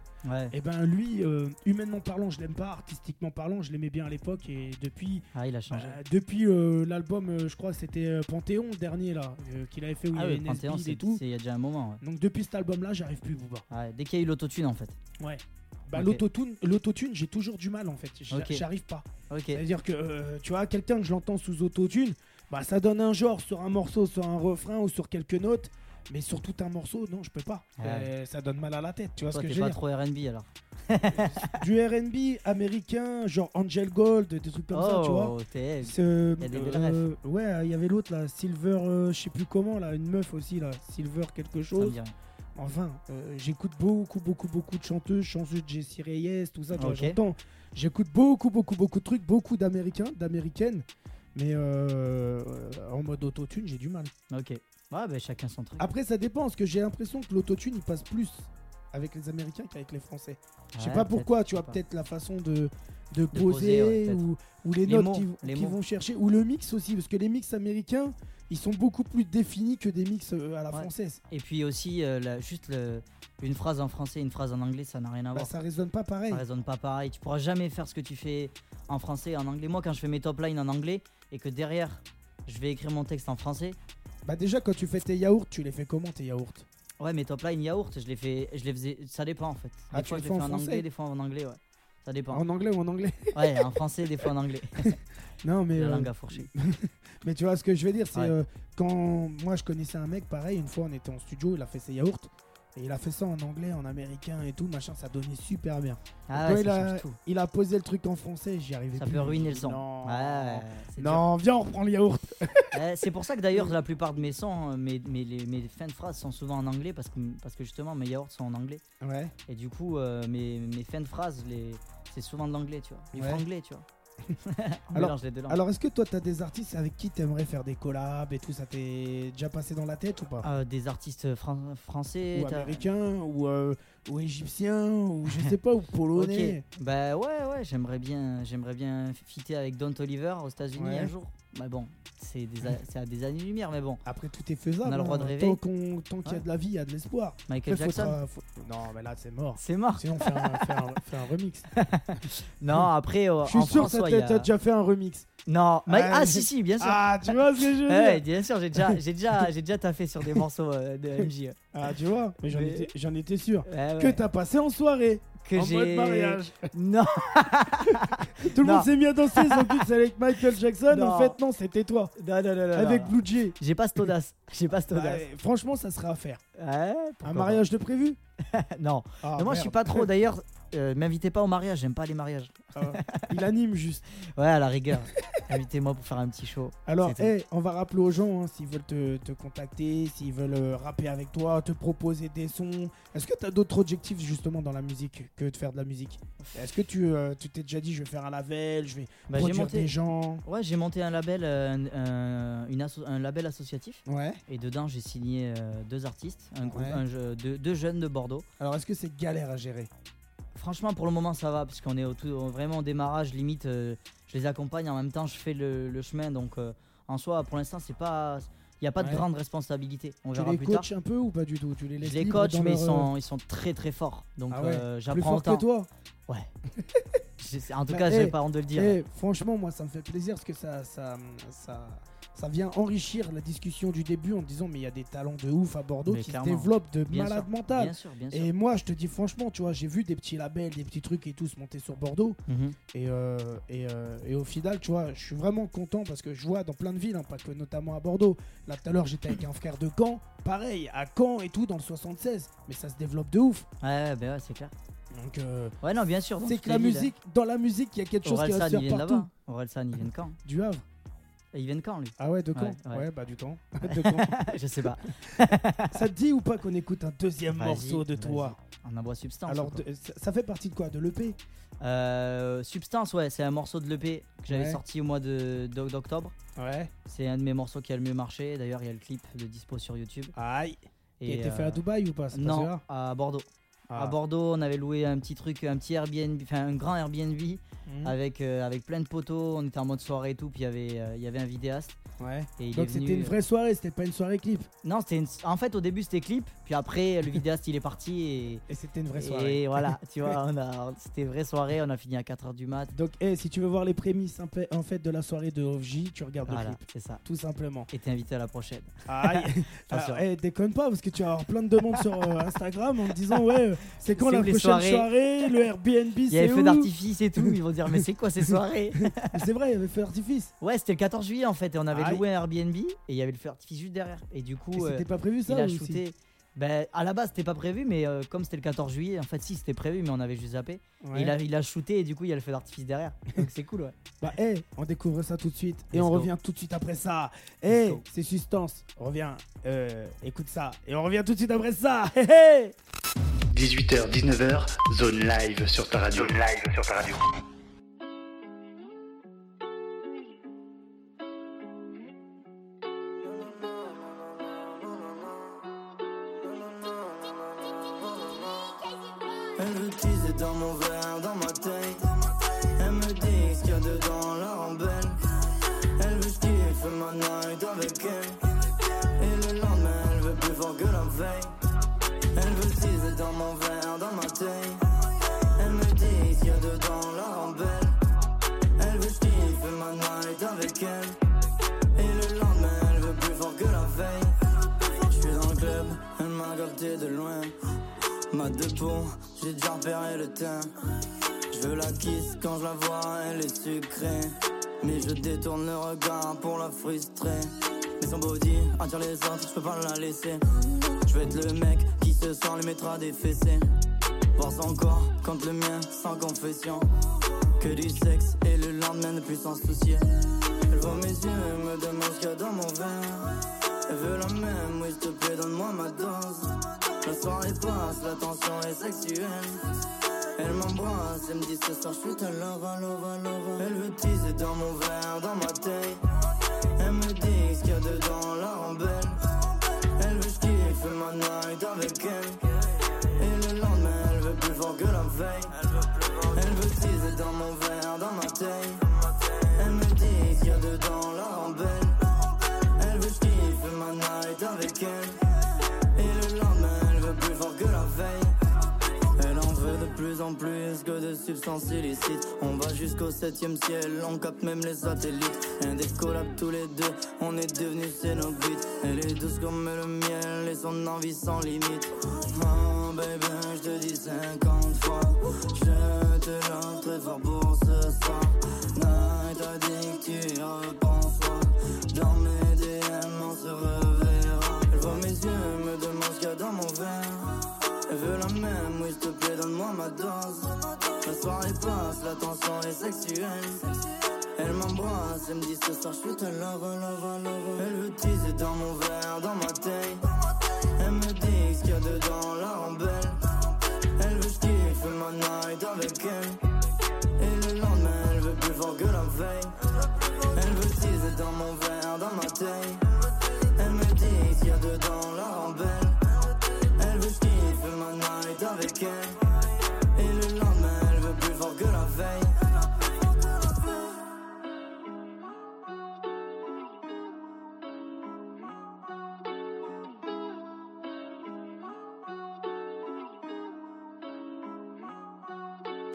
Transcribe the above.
ouais Et ben lui, euh, humainement parlant, je l'aime pas. Artistiquement parlant, je l'aimais bien à l'époque. Et depuis, ah il a changé euh, depuis euh, l'album, euh, je crois que c'était euh, Panthéon, le dernier là, euh, qu'il avait fait où il ah y oui avait Panthéon Nesbitt c'est et tout. c'est- il y a déjà un moment ouais. Donc depuis cet album-là, j'arrive plus Booba. Ouais, dès qu'il y a eu l'autotune en fait Ouais. Bah, Ok. l'autotune- L'autotune, j'ai toujours du mal en fait. J'a- Ok. J'arrive pas. ok C'est-à-dire que, euh, tu vois, quelqu'un que je l'entends sous autotune, bah, ça donne un genre sur un morceau, sur un refrain ou sur quelques notes. Mais sur tout un morceau, non, je peux pas. Ouais. Euh, ça donne mal à la tête, tu vois toi ce que t'es je veux pas dire. trop RB alors Du RB américain, genre Angel Gold, des trucs comme ça, tu vois. oh t'es Ce- y a des belles euh, ouais, il y avait l'autre là, Silver, euh, je sais plus comment là, une meuf aussi là, Silver quelque ça me chose. dit rien. Enfin, euh, j'écoute beaucoup, beaucoup, beaucoup de chanteuses, chanteuses de Jessie Reyes, tout ça, tu vois, Ok. j'entends. J'écoute beaucoup, beaucoup, beaucoup de trucs, beaucoup d'Américains, d'Américaines, mais euh, euh, en mode autotune, j'ai du mal. Ok. Ouais, bah, chacun son truc. Après, ça dépend, parce que j'ai l'impression que l'autotune, il passe plus avec les Américains qu'avec les Français. Je sais Ouais, pas peut-être, pourquoi, tu je sais vois, pas. peut-être la façon de, de poser, poser, ouais, peut-être. ou, ou les Les notes mots, qu'ils les qu'ils mots. vont chercher, ou le mix aussi, parce que les mix américains, ils sont beaucoup plus définis que des mix euh, à la Ouais. française. Et puis aussi, euh, la- juste le- une phrase en français, une phrase en anglais, ça n'a rien à Bah, voir. ça résonne pas pareil. ça résonne pas pareil. Tu pourras jamais faire ce que tu fais en français et en anglais. Moi, quand je fais mes top lines en anglais et que derrière, je vais écrire mon texte en français. Bah déjà quand tu fais tes yaourts, tu les fais comment tes yaourts Ouais, mes top lines yaourt, je les fais, je les faisais. Ça dépend en fait. Des Ah, tu fois, les fais je les fais en en français anglais, des fois en anglais, ouais. Ça dépend. En anglais ou en anglais Ouais, en français, des fois en anglais. Non mais La euh, langue à fourcher. mais tu vois ce que je veux dire c'est Ouais. euh, quand moi je connaissais un mec pareil une fois on était en studio, il a fait ses yaourts et il a fait ça en anglais, en américain et tout machin, ça donnait super bien. Ah Quand ouais, il, ça a, change tout. il a posé le truc en français, j'y arrivais Ça plus. peut ruiner le son. Non. Ouais, c'est dur. non, viens on reprend le yaourt. Euh, c'est pour ça que d'ailleurs la plupart de mes sons, euh, mes, mes, les- mes fins de phrases sont souvent en anglais parce que, parce que justement mes yaourts sont en anglais. Ouais. Et du coup euh, mes, mes fins de phrases, les- c'est souvent de l'anglais, tu vois. Du Ouais. franglais, tu vois. On Alors- mélange les deux langues. Alors est-ce que toi t'as des artistes avec qui t'aimerais faire des collabs et tout ça t'est déjà passé dans la tête ou pas Euh, des artistes fran- français, Ou t'as- américain ou euh, ou égyptien ou je sais pas ou Ok. polonais. Bah ouais, ouais, j'aimerais bien, j'aimerais bien fitter avec Don Toliver aux États-Unis Ouais. un jour. Bah bon, c'est des a- c'est à des années-lumière, mais bon. Après, tout est faisable. On a le droit hein. de rêver. Tant qu'on- tant qu'il y a Ouais. de la vie, il y a de l'espoir. Michael Après, Jackson, faudra- faut- euh, Non, mais là, c'est mort. c'est mort. Sinon, fais un, fais un- fais un remix. Non, après, euh, Je suis en sûr France, que ouais, t'as y a- t'as déjà fait un remix. Non, Mike- Ah, ah je- si, si, bien sûr. Ah, tu vois ce que je veux Ouais, ouais, dire bien sûr, j'ai déjà, j'ai déjà, j'ai déjà taffé sur des morceaux euh, de MJ. ouais. Ah, tu vois Mais j'en Mais- étais, j'en étais sûr. Ouais, ouais. Que t'as passé en soirée. que en mode j'ai. mariage. Non, Tout le Non. monde s'est mis à danser, ils ont dit que c'est avec Michael Jackson. Non. En fait, non, c'était toi. non, non, non. non, avec non. Blue Jay. J'ai pas cette audace. J'ai pas cette Bah, audace. euh, franchement, ça serait à faire. Ouais, pourquoi Un pas. mariage de prévu Non. Ah, Non, moi, je suis merde. pas trop. D'ailleurs, euh, m'invitez pas au mariage. J'aime pas les mariages. Il anime juste. Ouais, à la rigueur. Invitez-moi pour faire un petit show. Alors, C'est hey, on va rappeler aux gens hein, s'ils veulent te, te contacter, s'ils veulent euh, rapper avec toi, te proposer des sons. Est-ce que tu as d'autres objectifs justement dans la musique que de faire de la musique Est-ce que tu euh, tu t'es déjà dit je vais faire un label, je vais Bah, j'ai produire monté. des gens Ouais, j'ai monté un label, euh, un, un- une asso- un label associatif. Ouais. Et dedans, j'ai signé euh, deux artistes, un groupe, Ouais. un jeu- deux, deux jeunes de Bordeaux. Alors, est-ce que c'est galère à gérer Franchement, pour le moment, ça va, parce qu'on est au tout, au- vraiment au démarrage, limite, euh, je les accompagne, en même temps, je fais le, le chemin, donc euh, en soi, pour l'instant, c'est pas, il n'y a pas de Ouais. grande responsabilité. On Tu verra les plus tard. coaches un peu ou pas du tout Tu les Je laisses les libres coach, dans mais leur, ils euh, sont, ils sont très très forts, donc Ah ouais, euh, plus j'apprends forts que autant. toi Je- en tout Bah, cas, eh, j'ai pas honte de le dire. Eh, franchement, moi, ça me fait plaisir parce que ça, ça, ça, ça vient enrichir la discussion du début en disant mais il y a des talents de ouf à Bordeaux Mais qui se clairement. développent de Bien malade sûr, mental. Bien sûr, bien sûr. Et moi, je te dis franchement, tu vois, j'ai vu des petits labels, des petits trucs et tout se monter sur Bordeaux. Mhm. Et, euh, et, euh, et au final, tu vois, je suis vraiment content parce que je vois dans plein de villes, hein, pas que notamment à Bordeaux. Là, tout à l'heure, j'étais avec un frère de Caen, pareil, à Caen et tout, dans le 76. Mais ça se développe de ouf. Ouais, ouais, bah ouais, c'est clair. Donc, euh, Ouais, non, bien sûr. dans c'est toutes que la les villes, musique, dans la musique, il y a quelque hein. chose qui va Orelsan, se il faire vient de partout. là-bas. Orelsan, il vient de quand Du Havre. Et Il vient de quand, lui Ah ouais, de Caen Ouais, ouais, ouais. bah du temps. De Caen. Je sais pas. ça te dit ou pas qu'on écoute un deuxième Vas-y, morceau de toi On aboie Substance. ou Alors, quoi de- ça ça fait partie de quoi De l'EP Euh, Substance, ouais, c'est un morceau de l'EP que j'avais Ouais. sorti au mois de- d'o- d'octobre. Ouais. C'est un de mes morceaux qui a le mieux marché. D'ailleurs, il y a le clip de dispo sur YouTube. Aïe. Qui a été euh, fait à Dubaï ou pas C'est pas Non, celui-là à Bordeaux. Ah. À Bordeaux, on avait loué un petit truc, un petit Airbnb, enfin un grand Airbnb Mhm. avec, euh, avec plein de poteaux. On était en mode soirée et tout. Puis il y avait, euh, il y avait un vidéaste. Ouais. Et il Donc est c'était venu. euh, une vraie soirée, c'était pas une soirée clip. Non, c'était une- en fait, au début, c'était clip. Puis après, le vidéaste, il est parti. Et, Et c'était une vraie et soirée. voilà, tu vois, on a- c'était vraie soirée. On a fini à 4h du mat. Donc eh, si tu veux voir les prémices en fait- en fait de la soirée de OVJ, tu regardes le Voilà, clip. c'est ça. Tout simplement. Et t'es invité à la prochaine. Aïe. Attention. Alors, eh, déconne pas parce que tu vas avoir plein de demandes sur euh, Instagram en me disant ouais, euh, c'est quand C'est la où les prochaine soirées soirée, le Airbnb, Il y avait c'est feu où d'artifice et tout. Ils vont dire, mais c'est quoi ces soirées C'est vrai, il y avait feu d'artifice. Ouais, c'était le 14 juillet en fait. Et on avait Aïe. loué un Airbnb et il y avait le feu d'artifice juste derrière. Et du Ah Et coup, euh, C'était pas prévu ça il a aussi shooté. Ben, à la base, c'était pas prévu, mais euh, comme c'était le 14 juillet, en fait, si, c'était prévu, mais on avait juste zappé. Ouais. Il, a, il a shooté et du coup, il y a le feu d'artifice derrière. Donc c'est cool, ouais. Bah, hey, on découvre ça tout de suite et Let's on go. revient tout de suite après ça. Let's Hey, go. c'est Substance. On revient, euh, écoute ça et on revient tout de suite après ça. Hey, hey 18h, 19h, zone live sur ta radio. Zone live sur ta radio. Elle le disait dans mon verre, dans ma taille. Elle me dit ce qu'il y a dedans, la rembelle. Elle veut que je kiffe ma night avec elle. Et le lendemain, elle veut plus voir que la veille. Elle veut teaser dans mon verre, dans ma taille. Elle me dit ce qu'il y a dedans, la rembelle. Elle veut que je kiffe ma night avec elle. Et le lendemain, elle veut plus voir que la veille. Je suis dans le club, elle m'a capté de loin. Ma dépôt, j'ai déjà repéré le teint. Je veux la kiss quand je la vois, elle est sucrée. Mais je détourne le regard pour la frustrer. Mais son body attire les autres, je peux pas la laisser. Je veux être le mec qui se sent lui mettra des fessées. Voir son corps contre le mien sans confession. Que du sexe et le lendemain ne plus s'en soucier. Elle voit mes yeux et me demande ce qu'il y a dans mon verre. Elle veut la même, oui s'il te plaît, donne-moi ma dose. La soirée passe, la tension est sexuelle. Elle m'embrasse, elle me dit ce soir je suis ta lova, lova, lova. Elle veut teaser dans mon verre, dans ma taille. Elle me dit ce qu'il y a dedans, la rembelle. Elle veut que je kiffe ma night avec elle. Et le lendemain, elle veut plus voir que la veille. Elle veut teaser dans mon verre, dans ma taille. Elle me dit ce qu'il y a dedans, la rembelle. Elle veut que je kiffe ma night avec elle. Et le lendemain, elle veut plus voir que la veille. Elle en veut de plus en plus que de substances illicites. On va jusqu'au septième ciel, on capte même les satellites. Indécollable tous les deux, on est devenus cénobites. Elle est douce comme le miel et son envie sans limite. Oh baby, je te dis 50 fois. Je te love très fort pour ce soir. Night addict, tu y repenses. ouais. Dans mes DM, on se reverra. Elle voit mes yeux, me demande ce qu'il y a dans mon verre. Elle veut la même, oui, s'il te plaît, donne-moi ma dose. La soirée passe, la tension est sexuelle. Elle m'embrasse, elle me dit ce soir, je suis ta love, love, love. Elle veut teaser dans mon verre, dans ma taille. Elle me dit ce qu'il y a dedans, la rembelle. Elle veut que je kiffe ma night avec elle. Et le lendemain, elle veut plus fort que la veille. Elle veut teaser dans mon verre, dans ma taille. Elle me dit ce qu'il y a dedans, la rembelle. Elle veut que je kiffe ma night avec elle. Et le lendemain, elle veut plus fort que la veille. radio.